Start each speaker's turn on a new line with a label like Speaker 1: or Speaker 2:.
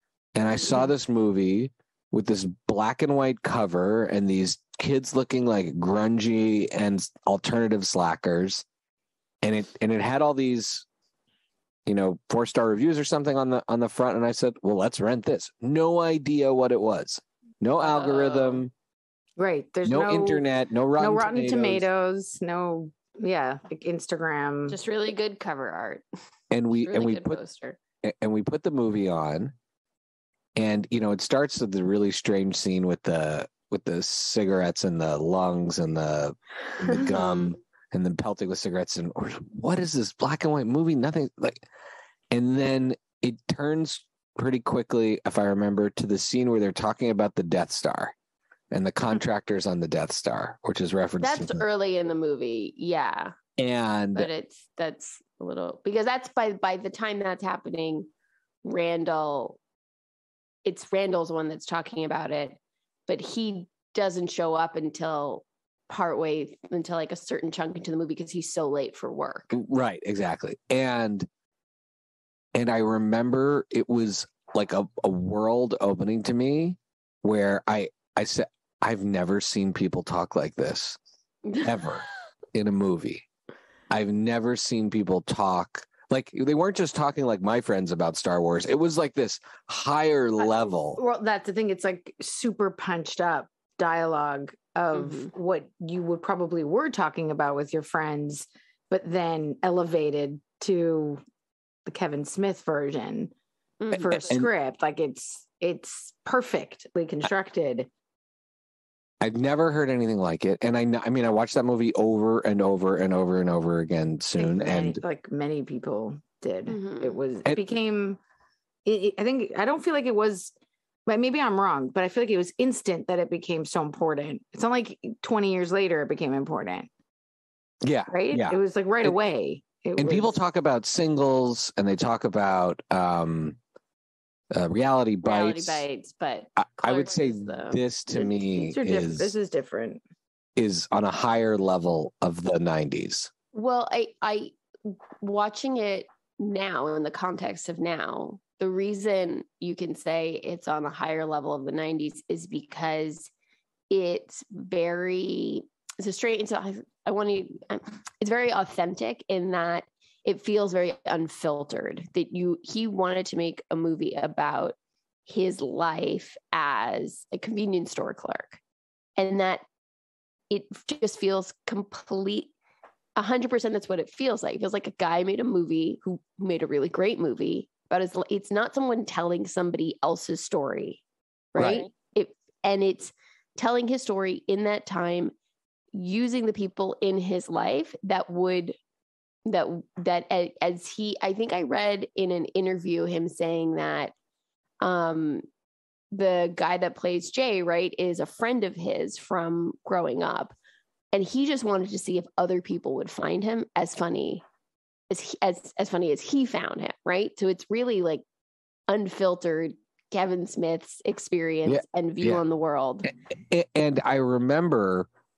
Speaker 1: And I saw
Speaker 2: Mhm.
Speaker 1: this movie with this black and white cover and these kids looking like grungy and alternative slackers. And it and it had all these, you know, four star reviews or something on the on the front. And I said, Well, let's rent this. No idea what it was. No algorithm,
Speaker 2: Right. There's
Speaker 1: no,
Speaker 2: no,
Speaker 1: internet, no rotten,
Speaker 2: no Rotten
Speaker 1: tomatoes.
Speaker 2: tomatoes. No, yeah, like Instagram.
Speaker 3: Just really good cover art.
Speaker 1: And we
Speaker 3: really
Speaker 1: and we
Speaker 3: good
Speaker 1: put
Speaker 3: poster.
Speaker 1: and we put the movie on and you know it starts with the really strange scene with the with the cigarettes and the lungs and the, and the gum and then pelting with cigarettes and what is this black and white movie nothing like and then it turns pretty quickly if i remember to the scene where they're talking about the death star and the mm-hmm. contractors on the death star which is referenced
Speaker 3: That's
Speaker 1: the-
Speaker 3: early in the movie. Yeah.
Speaker 1: and
Speaker 3: But it's that's a little because that's by by the time that's happening, Randall it's Randall's one that's talking about it, but he doesn't show up until partway until like a certain chunk into the movie because he's so late for work.
Speaker 1: Right, exactly. And and I remember it was like a, a world opening to me where I I said I've never seen people talk like this ever in a movie. I've never seen people talk like they weren't just talking like my friends about Star Wars. It was like this higher level.
Speaker 2: Well, that's the thing. It's like super punched up dialogue of
Speaker 3: Mhm.
Speaker 2: what you would probably were talking about with your friends, but then elevated to the Kevin Smith version.
Speaker 3: Mhm.
Speaker 2: for a
Speaker 1: And-
Speaker 2: script. Like it's it's perfectly constructed.
Speaker 1: I've never heard anything like it, and I kn- I mean I watched that movie over and over and over and over again soon,
Speaker 2: like many,
Speaker 1: and
Speaker 2: like many people did.
Speaker 3: Mhm.
Speaker 2: It was it
Speaker 1: And-
Speaker 2: became. It, it- I think I don't feel like it was. But maybe I'm wrong, but I feel like it was instant that it became so important. It's not like 20 years later it became important,
Speaker 1: yeah,
Speaker 2: right?
Speaker 1: Yeah.
Speaker 2: It was like right
Speaker 1: It-
Speaker 2: away. It
Speaker 1: and people talk about singles and they talk about um uh, reality
Speaker 3: Reality
Speaker 1: bites.
Speaker 3: bites, but
Speaker 1: I, I would say
Speaker 3: the-
Speaker 1: this to
Speaker 2: Th-
Speaker 1: me
Speaker 2: these diff-
Speaker 1: is
Speaker 2: this is different.
Speaker 1: is on a higher level of the 90s.
Speaker 3: Well, I I watching it now in the context of now, the reason you can say it's on a higher level of the 90s is because it's very it's a straight into I, I want to um, it's very authentic in that it feels very unfiltered that you he wanted to make a movie about his life as a convenience store clerk and that it just feels complete a hundred percent that's what it feels like. It feels like a guy made a movie who made a really great movie, but it's it's not someone telling somebody else's story, right?
Speaker 1: Right.
Speaker 3: It and it's telling his story in that time using the people in his life that would that that as he I think I read in an interview him saying that um the guy that plays Jay, right, is a friend of his from growing up and he just wanted to see if other people would find him as funny as he, as as funny as he found him right so it's really like unfiltered kevin smith's experience
Speaker 1: Yeah,
Speaker 3: and view
Speaker 1: yeah.
Speaker 3: on the world
Speaker 1: And I remember